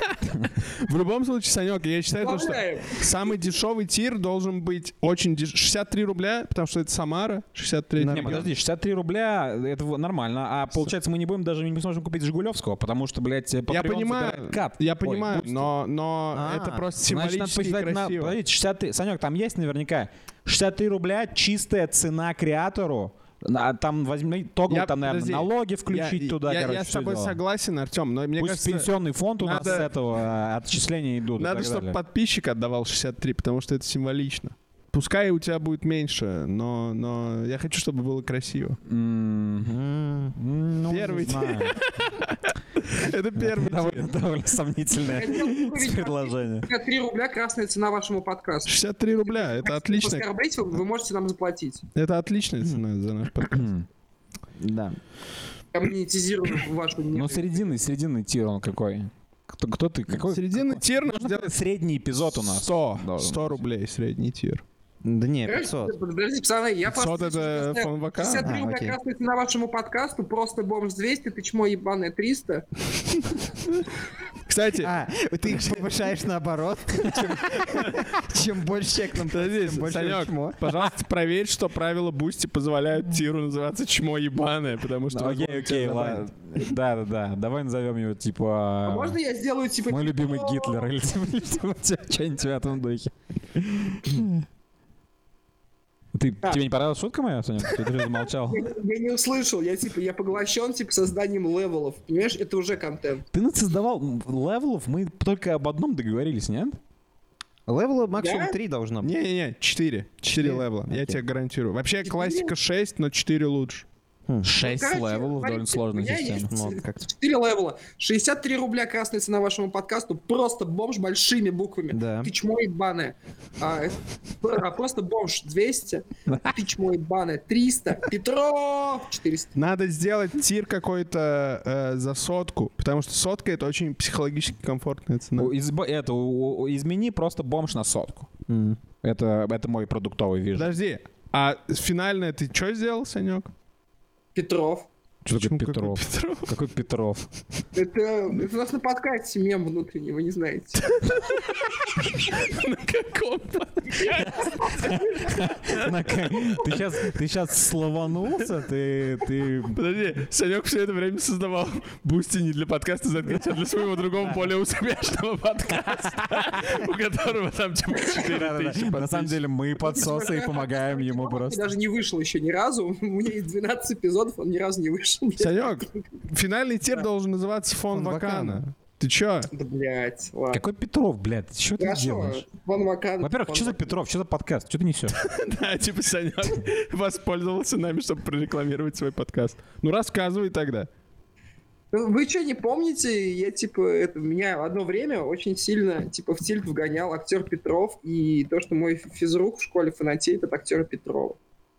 В любом случае, Санек, я считаю, то, что Добавляем. самый дешевый тир должен быть очень деш... 63 рубля, потому что это Самара, 63 Не, подожди, 63 рубля, это во- нормально, а получается мы не будем даже, не сможем купить Жигулевского, потому что, блядь, Я Patreon понимаю, забирает кат. я Ой, понимаю, пусть. но, но А, это просто Значит, надо символически посчитать, на- красиво. подождите, 63, Санек, там есть наверняка 63 рубля чистая цена креатору. А там возьми, тогл, Я- там, наверное, подожди. налоги включить Я- туда, я, короче, я с всё тобой дело. согласен, Артем, но мне Пусть кажется, пенсионный фонд у нас надо- с этого а, отчисления идут. и надо, так чтобы далее. подписчик отдавал 63, потому что это символично. Пускай у тебя будет меньше, но, но я хочу, чтобы было красиво. М, м, ну, не Первый день. знаю. Это первый. Довольно, довольно сомнительное предложение. 3 рубля красная цена вашему подкасту. 63 рубля, это отлично. Оскорблять вы, вы можете нам заплатить. Это отличная цена за наш подкаст. Да. Я монетизирую вашу Ну, ненависть. серединный, серединный тир он какой. Кто, кто ты? Какой? Серединный тир надо Какой сделать Средний эпизод у нас. 100, должен 100 рублей средний тир. Да не, Подождите, 500. Подождите, Э, пацаны, я 500 это просто... фон вокал. 63 А, рубля окей. красная цена вашему подкасту, просто бомж 200, ты чмо ебаное 300. Кстати, А, ты их повышаешь наоборот. Чем- Чем больше человек нам платит, тем больше Санёк, чмо. пожалуйста, проверь, что правила Бусти позволяют тиру называться чмо ебаное, потому что... Ну, Окей, возможно, окей, тебя ладно. Да, да, да. Давай назовем его А типа. можно я сделаю типа... Мой любимый Гитлер или типа что-нибудь в этом духе. Ты, тебе не понравилась шутка моя, Саня? Ты даже замолчал. Я, я не услышал, я типа, я поглощен типа созданием левелов, понимаешь, это уже контент. Ты нас создавал левелов, мы только об одном договорились, нет? Ну, Левела максимум Да? 3 должно быть. Не-не-не, 4. 4 Четыре? левела, я Окей. тебе гарантирую. Вообще классика 6, но 4 лучше. Шесть Короче, левелов смотрите, довольно сложная у меня система. есть Ну, как-то. 4 левела, 63 рубля красная цена вашему подкасту, просто бомж большими буквами. Да. Ты чмо ебаное. А, э, а просто бомж 200, ты чмо ебаное 300, Петров 400. Надо сделать тир какой-то э, за сотку, потому что сотка это очень психологически комфортная цена. У- избо- это, у- у- измени просто бомж на сотку. М. Это, это мой продуктовый вижу. Подожди, а финальное ты что сделал, Санек? Петров. Что Почему такое какой Петров? Петров? Какой Петров? Это, это у нас на подкасте мем внутренний, вы не знаете. На ка- Ты сейчас, ты сейчас слованулся, ты, ты... Подожди, Санек все это время создавал бусти не для подкаста «Заткнись», а для своего другого более успешного подкаста, у которого там типа 4 тысячи На самом деле мы подсосы и помогаем ему просто. Даже не вышел еще ни разу. У меня есть 12 эпизодов, он ни разу не вышел. Санек, финальный тир должен называться «Фон Фон Вакана». Вакана». Ты чё? Да, блядь, ладно. Какой Петров, блядь? Что ты Хорошо, делаешь? Ван Макан. Во-первых, Ван что за Петров? Что за подкаст? Что ты несешь? Да, типа Санек воспользовался нами, чтобы прорекламировать свой подкаст. Ну рассказывай тогда. Вы что, не помните? Я, типа, это, меня одно время очень сильно, типа, в тильт вгонял актер Петров, и то, что мой физрук в школе фанатеет от актера Петрова.